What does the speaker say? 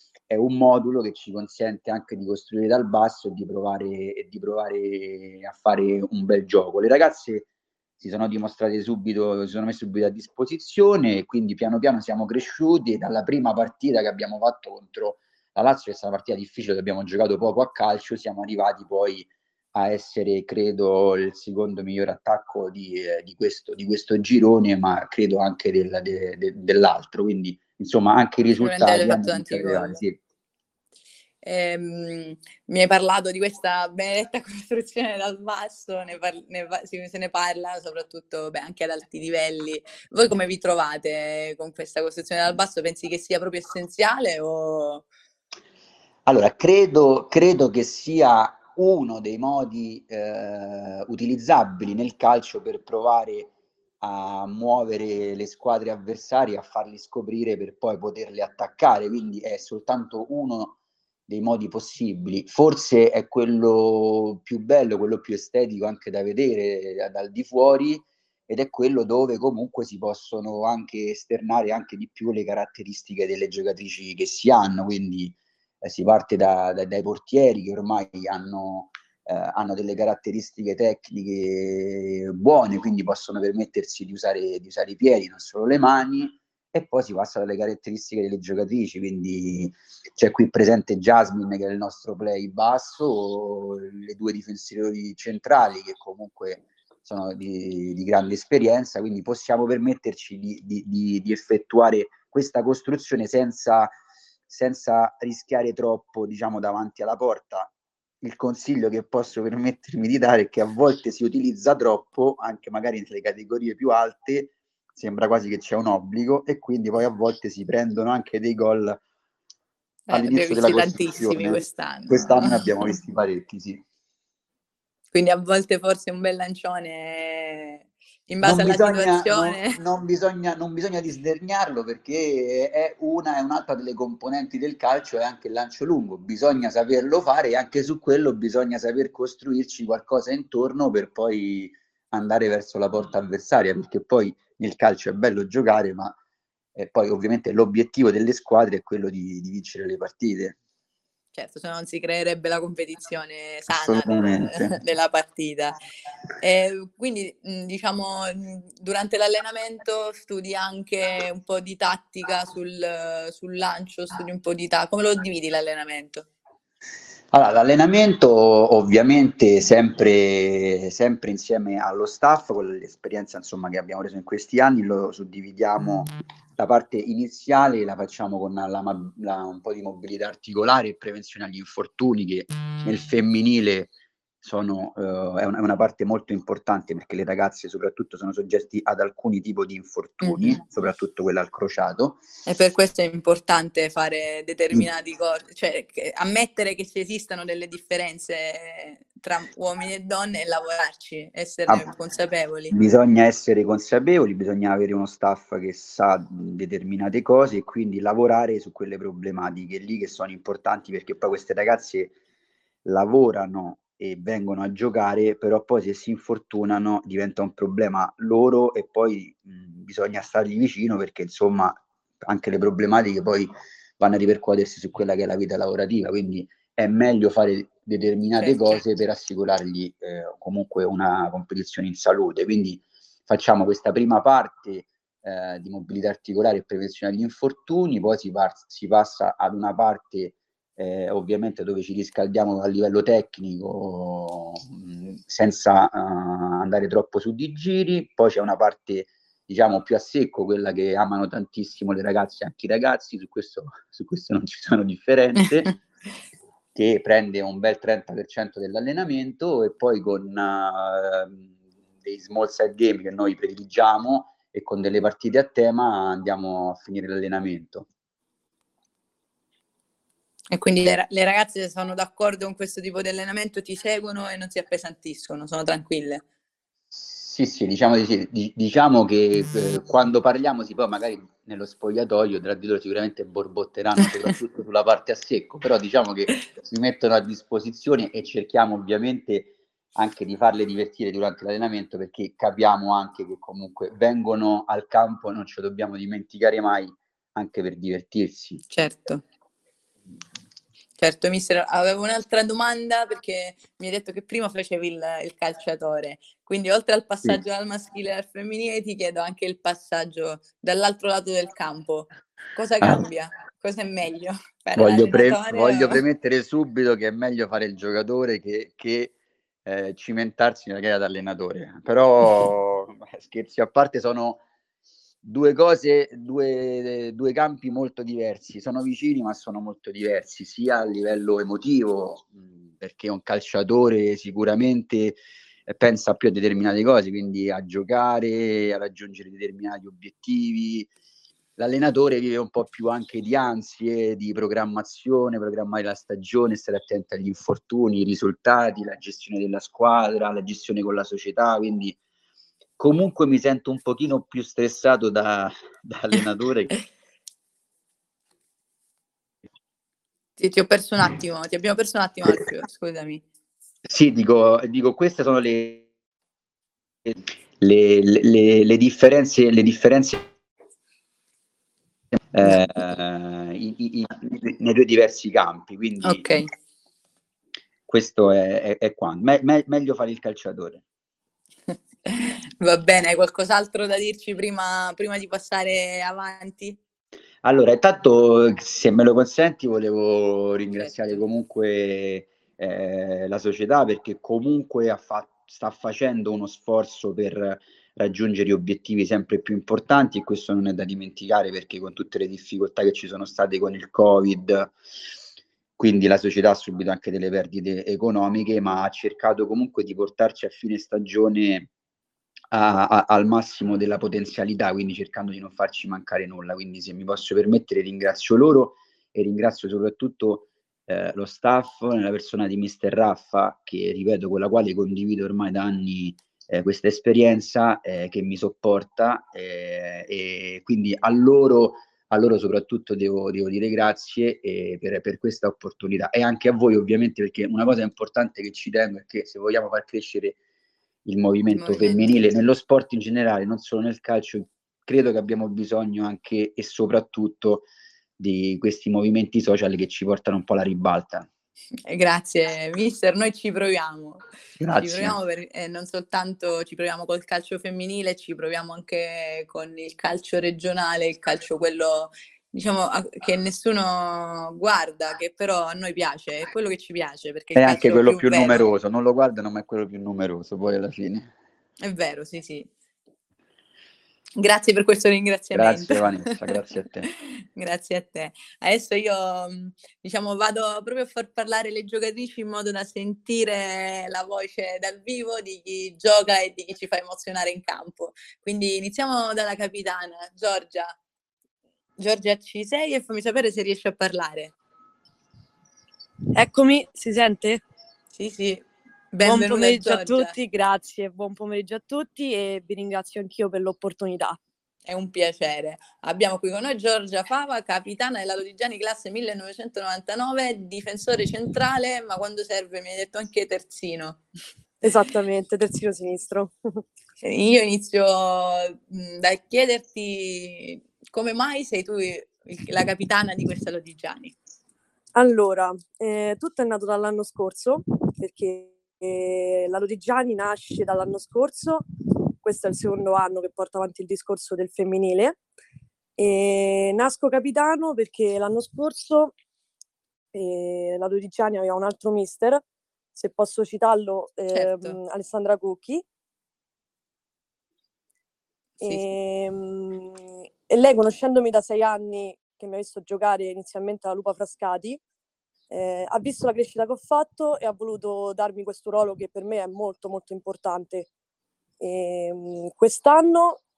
è un modulo che ci consente anche di costruire dal basso e di provare, e di provare a fare un bel gioco. Le ragazze si sono dimostrate subito, si sono messe subito a disposizione e quindi piano piano siamo cresciuti dalla prima partita che abbiamo fatto contro la Lazio, che è stata una partita difficile, abbiamo giocato poco a calcio, siamo arrivati poi a essere, credo, il secondo miglior attacco di, eh, di, questo, di questo, girone, ma credo anche del, de, de, dell'altro. Quindi, insomma, anche i risultati hanno sì. Ehm, mi hai parlato di questa benedetta costruzione dal basso, ne par- ne va- se ne parla soprattutto beh, anche ad alti livelli. Voi come vi trovate con questa costruzione dal basso? Pensi che sia proprio essenziale? O... Allora, credo, credo che sia uno dei modi eh, utilizzabili nel calcio per provare a muovere le squadre avversarie, a farli scoprire per poi poterle attaccare. Quindi è soltanto uno dei modi possibili. Forse è quello più bello, quello più estetico anche da vedere dal di fuori ed è quello dove comunque si possono anche esternare anche di più le caratteristiche delle giocatrici che si hanno, quindi eh, si parte da, da, dai portieri che ormai hanno, eh, hanno, delle caratteristiche tecniche buone, quindi possono permettersi di usare, di usare i piedi, non solo le mani, e poi si passa dalle caratteristiche delle giocatrici, quindi c'è qui presente Jasmine che è il nostro play basso, le due difensori centrali che comunque sono di, di grande esperienza, quindi possiamo permetterci di, di, di effettuare questa costruzione senza, senza rischiare troppo diciamo, davanti alla porta. Il consiglio che posso permettermi di dare è che a volte si utilizza troppo, anche magari nelle categorie più alte, sembra quasi che c'è un obbligo e quindi poi a volte si prendono anche dei gol eh, all'inizio della tantissimi quest'anno. Quest'anno ne abbiamo visti parecchi, sì. Quindi a volte forse un bel lancione in base non alla bisogna, situazione. Non, non, bisogna, non bisogna disdernarlo perché è una e un'altra delle componenti del calcio è anche il lancio lungo. Bisogna saperlo fare e anche su quello bisogna saper costruirci qualcosa intorno per poi andare verso la porta avversaria perché poi nel calcio è bello giocare, ma eh, poi ovviamente l'obiettivo delle squadre è quello di, di vincere le partite. Certo, se no non si creerebbe la competizione sana della partita. E quindi, diciamo, durante l'allenamento studi anche un po' di tattica sul, sul lancio, studi un po' di tattica. Come lo dividi l'allenamento? Allora, l'allenamento ovviamente sempre, sempre, insieme allo staff, con l'esperienza insomma, che abbiamo reso in questi anni, lo suddividiamo la parte iniziale, la facciamo con la, la, un po' di mobilità articolare e prevenzione agli infortuni che nel femminile sono, uh, è, una, è, una, parte molto importante perché le ragazze soprattutto sono soggette ad alcuni tipi di infortuni, mm-hmm. soprattutto quella al crociato. E per questo è importante fare determinati mm. cose, cioè che, ammettere che ci esistano delle differenze tra uomini e donne e lavorarci, essere ah, consapevoli. Bisogna essere consapevoli, bisogna avere uno staff che sa determinate cose e quindi lavorare su quelle problematiche lì che sono importanti perché poi queste ragazze lavorano e vengono a giocare, però poi se si infortunano diventa un problema loro e poi mh, bisogna stargli vicino perché insomma anche le problematiche poi vanno a ripercuotersi su quella che è la vita lavorativa, quindi è meglio fare determinate certo. cose per assicurargli eh, comunque una competizione in salute. Quindi facciamo questa prima parte eh, di mobilità articolare e prevenzione degli infortuni, poi si, par- si passa ad una parte eh, ovviamente dove ci riscaldiamo a livello tecnico mh, senza uh, andare troppo su di giri, poi c'è una parte diciamo più a secco, quella che amano tantissimo le ragazze e anche i ragazzi, su questo, su questo non ci sono differenze. che prende un bel 30% dell'allenamento e poi con uh, dei small set game che noi prediligiamo e con delle partite a tema andiamo a finire l'allenamento. E quindi le, le ragazze sono d'accordo con questo tipo di allenamento, ti seguono e non si appesantiscono, sono tranquille? Sì, sì, diciamo, di, diciamo che eh, quando parliamo, si poi magari nello spogliatoio tra di loro sicuramente borbotteranno soprattutto sulla parte a secco, però diciamo che si mettono a disposizione e cerchiamo ovviamente anche di farle divertire durante l'allenamento perché capiamo anche che comunque vengono al campo, non ce lo dobbiamo dimenticare mai, anche per divertirsi. Certo. Certo, mister, avevo un'altra domanda perché mi hai detto che prima facevi il, il calciatore, quindi oltre al passaggio sì. dal maschile al femminile ti chiedo anche il passaggio dall'altro lato del campo. Cosa ah. cambia? Cosa è meglio? Voglio, pre- voglio, premettere subito che è meglio fare il giocatore che, che eh, cimentarsi nella gara da allenatore, però scherzi a parte sono due cose, due, due, campi molto diversi, sono vicini ma sono molto diversi, sia a livello emotivo, perché un calciatore sicuramente eh, pensa più a determinate cose, quindi a giocare, a raggiungere determinati obiettivi. L'allenatore vive un po' più anche di ansie, di programmazione, programmare la stagione, stare attento agli infortuni, i risultati, la gestione della squadra, la gestione con la società, quindi comunque mi sento un pochino più stressato da, da allenatore. Ti, ti, ho perso un attimo, ti abbiamo perso un attimo, Alfio, scusami. Sì, dico, dico, queste sono le, le, le, le differenze, le differenze eh, i, i, nei due diversi campi. Quindi okay. questo è, è, è qua. Me, me, meglio fare il calciatore. Va bene, hai qualcos'altro da dirci prima, prima di passare avanti? Allora, intanto, se me lo consenti, volevo ringraziare certo. comunque eh, la società perché comunque fa- sta facendo uno sforzo per raggiungere obiettivi sempre più importanti e questo non è da dimenticare perché con tutte le difficoltà che ci sono state con il Covid, quindi la società ha subito anche delle perdite economiche, ma ha cercato comunque di portarci a fine stagione a, a, al massimo della potenzialità, quindi cercando di non farci mancare nulla. Quindi se mi posso permettere ringrazio loro e ringrazio soprattutto eh, lo staff nella persona di Mister Raffa, che ripeto con la quale condivido ormai da anni eh, questa esperienza, eh, che mi sopporta eh, e quindi a loro, a loro soprattutto devo, devo dire grazie per, per, questa opportunità e anche a voi ovviamente perché una cosa importante che ci tengo è che se vogliamo far crescere il movimento, movimento femminile, nello sport in generale, non solo nel calcio, credo che abbiamo bisogno anche e soprattutto di questi movimenti social che ci portano un po' alla ribalta. Eh, grazie mister, noi ci proviamo. Grazie. Ci proviamo per, eh, non soltanto ci proviamo col calcio femminile, ci proviamo anche con il calcio regionale, il calcio quello diciamo che nessuno guarda, che però a noi piace, è quello che ci piace. Perché è anche quello più, più numeroso, non lo guardano, ma è quello più numeroso poi alla fine. È vero, sì, sì. Grazie per questo ringraziamento. Grazie Vanessa, grazie a te. grazie a te. Adesso io diciamo vado proprio a far parlare le giocatrici in modo da sentire la voce dal vivo di chi gioca e di chi ci fa emozionare in campo. Quindi iniziamo dalla capitana, Giorgia. Giorgia, ci sei e fammi sapere se riesci a parlare. Eccomi, si sente? Sì, sì. Benvenuta, buon pomeriggio Giorgia. a tutti, grazie, buon pomeriggio a tutti e vi ringrazio anch'io per l'opportunità. È un piacere. Abbiamo qui con noi Giorgia Fava, capitana della Lodigiani classe 1999, difensore centrale, ma quando serve mi hai detto anche terzino. Esattamente, terzino sinistro. Io inizio da chiederti come mai sei tu la capitana di questa Lodigiani? Allora, eh, tutto è nato dall'anno scorso, perché eh, la Lodigiani nasce dall'anno scorso, questo è il secondo anno che porta avanti il discorso del femminile. E nasco capitano perché l'anno scorso eh, la Lodigiani aveva un altro mister, se posso citarlo, certo. Ehm, Alessandra Cucchi, sì, e, sì. E, lei, conoscendomi da sei anni, che mi ha visto giocare inizialmente alla Lupa Frascati, eh, ha visto la crescita che ho fatto e ha voluto darmi questo ruolo che per me è molto molto importante. E, ehm, quest'anno,